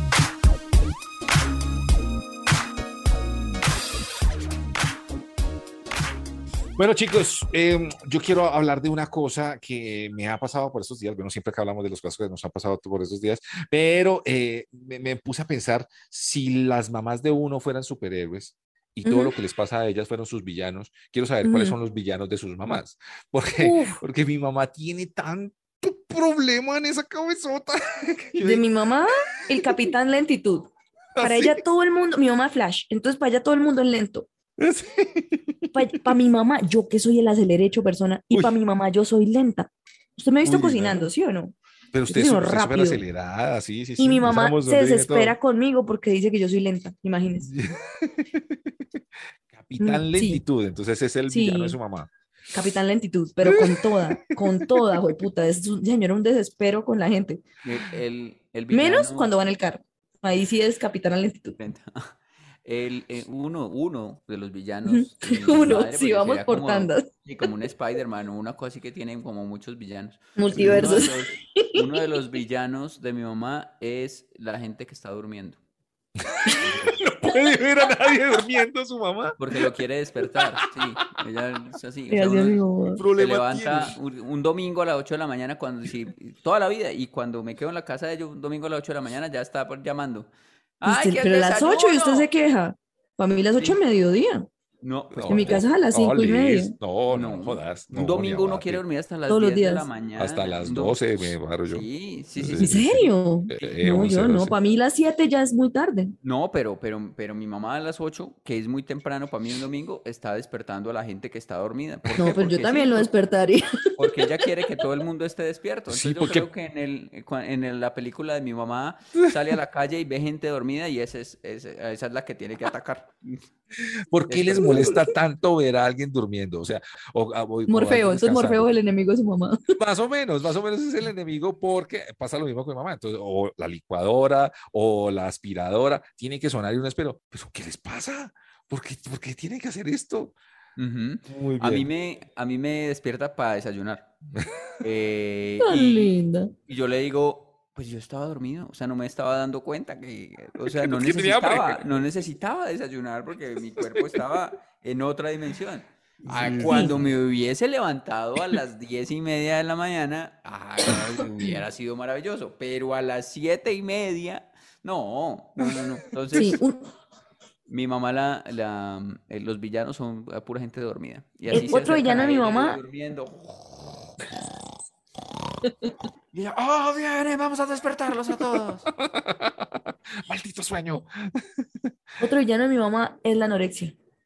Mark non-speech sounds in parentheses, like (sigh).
Bueno, chicos, em, yo quiero hablar de una cosa que me ha pasado por estos días. Bueno, siempre que hablamos de los casos que nos han pasado por estos días, pero eh, me, me puse a pensar si las mamás de uno fueran superhéroes y todo Ujú. lo que les pasa a ellas fueron sus villanos, quiero saber cuáles Ujú. son los villanos de sus mamás. Porque, Uf, porque mi mamá tiene tanto problema en esa cabezota. (laughs) que yo de digo, mi mamá, el capitán lentitud. Ah, Para "Así". ella todo el mundo, mi mamá flash, entonces para ella todo el mundo es lento. (laughs) Sí. Para mi mamá, yo que soy el aceleré hecho persona, y Uy. para mi mamá yo soy lenta. Usted me ha visto Uy, ¿verdad? cocinando, ¿sí o no? Pero usted es sino súper usted es súper rápido. acelerada, sí, sí, sí. Y mi no mamá sabemos se dónde viene desespera todo. conmigo porque dice que yo soy lenta, imagínese. Capitán Mm, sí. Lentitud, entonces ese es el villano de Mm, Sí. su mamá. Capitán Lentitud, pero con toda, con toda, puta. Es un, señor, un desespero con la gente. Eh, El, el Menos villano- cuando va en el carro. Ahí sí es Capitán Lentitud. Venta. (laughs) El, eh, uno, uno de los villanos. eh, (laughs) Uno, madre, si porque vamos sería por como- tandas. sí, como un Spider-Man o una cosa así que tienen como muchos villanos. Y uno de (laughs) Multiversos. los- Uno de los villanos de mi mamá es la gente que está durmiendo, puede ver a nadie durmiendo su mamá. porque lo quiere despertar. Sí, ella es así. o sea, Gracias, mi uno boba. se Problema levanta tienes. un, un domingo a las 8 de la mañana, cuando sí, toda la vida, y cuando me quedo en la casa de ellos un domingo a las 8 de la mañana ya está por- llamando. ¡Ay, Usted- que el Pues pero a las 8 y usted desayuno! se queja. Para mí las 8 Sí. de mediodía. No, pues En mi no, casa es a las no, 5 y Liz, media. No, no, No. jodas. no, Un domingo ni uno abate. quiere dormir hasta las Todos los 10 de la días. mañana. Hasta las un dom- 12 me paro yo. Sí, sí, sí. Sí, ¿En sí. serio? Eh, no, once, yo no. doce. Para mí las 7 ya es muy (laughs) tarde. No, pero, pero, pero mi mamá a las 8, que es muy temprano para mí un domingo, está despertando a la gente que está dormida. ¿Por No, qué? pero Porque pues yo sí, también lo por- despertaría. (laughs) Porque ella quiere que todo el mundo esté despierto. Sí, Entonces yo porque- creo que en, el, eh, cua- en el- la película de mi mamá sale a la calle y ve gente dormida y ese es, ese- esa es la que tiene que atacar. ¿Por qué les Despertar. molesta tanto ver a alguien durmiendo? O sea, o, a- o- o alguien Morfeo, entonces descansando. Morfeo es el enemigo de su mamá. (laughs) Más o menos, más o menos es el enemigo porque pasa lo mismo con mi mamá. Entonces, o la licuadora o la aspiradora, tiene que sonar y uno espera, ¿pero qué les pasa? ¿Por qué, por qué tienen que hacer esto? Ujú. Muy A mí me, a mí me despierta para (laughs) desayunar. Eh, Tan y- linda. Y yo le digo, pues yo estaba dormido, o sea, no me estaba dando cuenta que, (laughs) o sea, no Porque tenía hambre. necesitaba, no necesitaba desayunar porque mi cuerpo estaba en otra dimensión. Ah, Sí. cuando me hubiese levantado a las diez y media de la mañana, ah, (clears throat) hubiera sido maravilloso, pero a las siete y media, no, no, no, no. Sí, Entonces, un- mi mamá, la, la, eh, los villanos son a pura gente dormida. Y así se Eh, otro acercan villano a de mi ella, mamá- Durmiendo. Y ella, oh, viene, vamos a despertarlos a todos. (laughs) Maldito sueño. otro villano de mi mamá es la anorexia.